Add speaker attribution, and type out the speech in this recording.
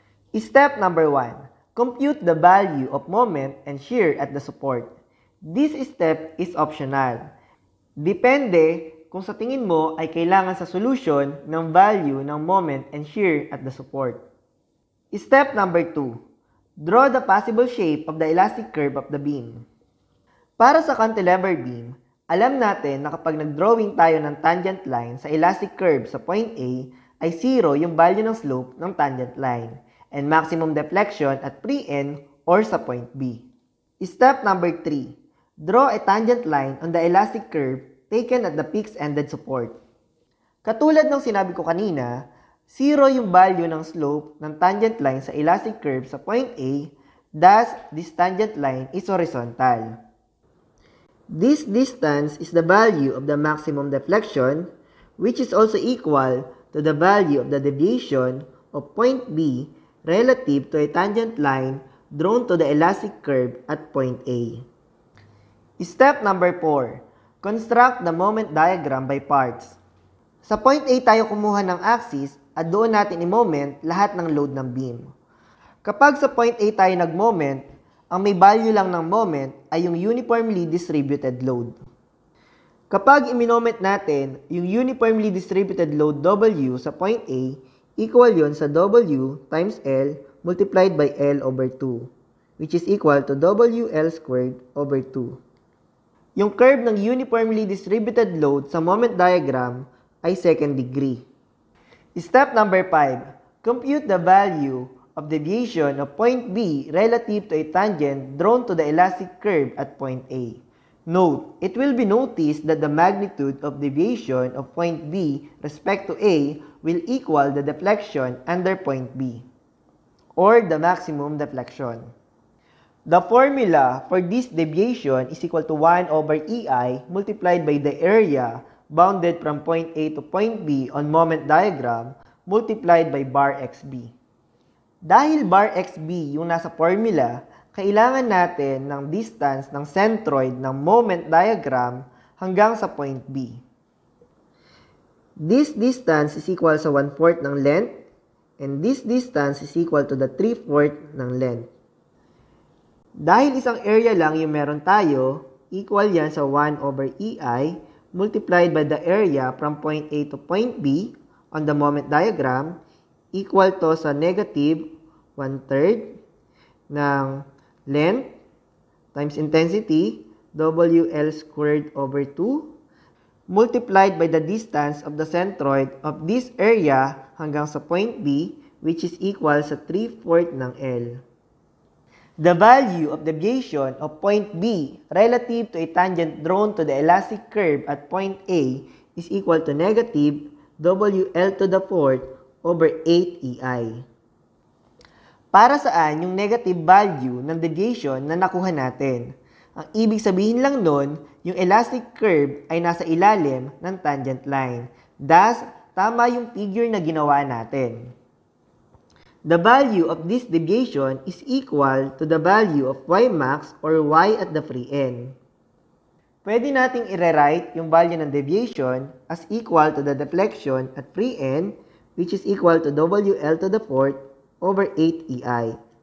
Speaker 1: Step number 1. Compute the value of moment and shear at the support. This step is optional. Depende kung sa tingin mo ay kailangan sa solution ng value ng moment and shear at the support. Step number 2. Draw the possible shape of the elastic curve of the beam. Para sa cantilever beam, alam natin na kapag nag-drawing tayo ng tangent line sa elastic curve sa point A, ay 0 yung value ng slope ng tangent line and maximum deflection at pre-end or sa point B. Step number 3. Draw a tangent line on the elastic curve taken at the fixed ended support. Katulad ng sinabi ko kanina, 0 yung value ng slope ng tangent line sa elastic curve sa point A, thus this tangent line is horizontal. This distance is the value of the maximum deflection, which is also equal to the value of the deviation of point B relative to a tangent line drawn to the elastic curve at point A. Step number 4. Construct the moment diagram by parts. Sa point A tayo kumuha ng axis at doon natin i-moment lahat ng load ng beam. Kapag sa point A tayo nag-moment, ang may value lang ng moment ay yung uniformly distributed load. Kapag iminoment natin yung uniformly distributed load W sa point A, equal yon sa W times L multiplied by L over 2, which is equal to WL squared over 2. Yung curve ng uniformly distributed load sa moment diagram ay second degree. Step number 5. Compute the value of deviation of point B relative to a tangent drawn to the elastic curve at point A. Note, it will be noticed that the magnitude of deviation of point B respect to A will equal the deflection under point B, or the maximum deflection. The formula for this deviation is equal to 1 over EI multiplied by the area bounded from point A to point B on moment diagram multiplied by bar XB. Dahil bar XB yung nasa formula, kailangan natin ng distance ng centroid ng moment diagram hanggang sa point B. This distance is equal sa 1 4 ng length and this distance is equal to the 3 4 ng length. Dahil isang area lang yung meron tayo, equal yan sa 1 over EI multiplied by the area from point A to point B on the moment diagram equal to sa negative 1 third ng length times intensity WL squared over 2 multiplied by the distance of the centroid of this area hanggang sa point B which is equal sa 3 4 ng L. The value of deviation of point B relative to a tangent drawn to the elastic curve at point A is equal to negative WL to the fourth over 8EI. Para saan yung negative value ng deviation na nakuha natin? Ang ibig sabihin lang nun, yung elastic curve ay nasa ilalim ng tangent line. Thus, tama yung figure na ginawa natin. The value of this deviation is equal to the value of y max or y at the free end. Pwede nating i-rewrite yung value ng deviation as equal to the deflection at free end which is equal to WL to the fourth over 8EI.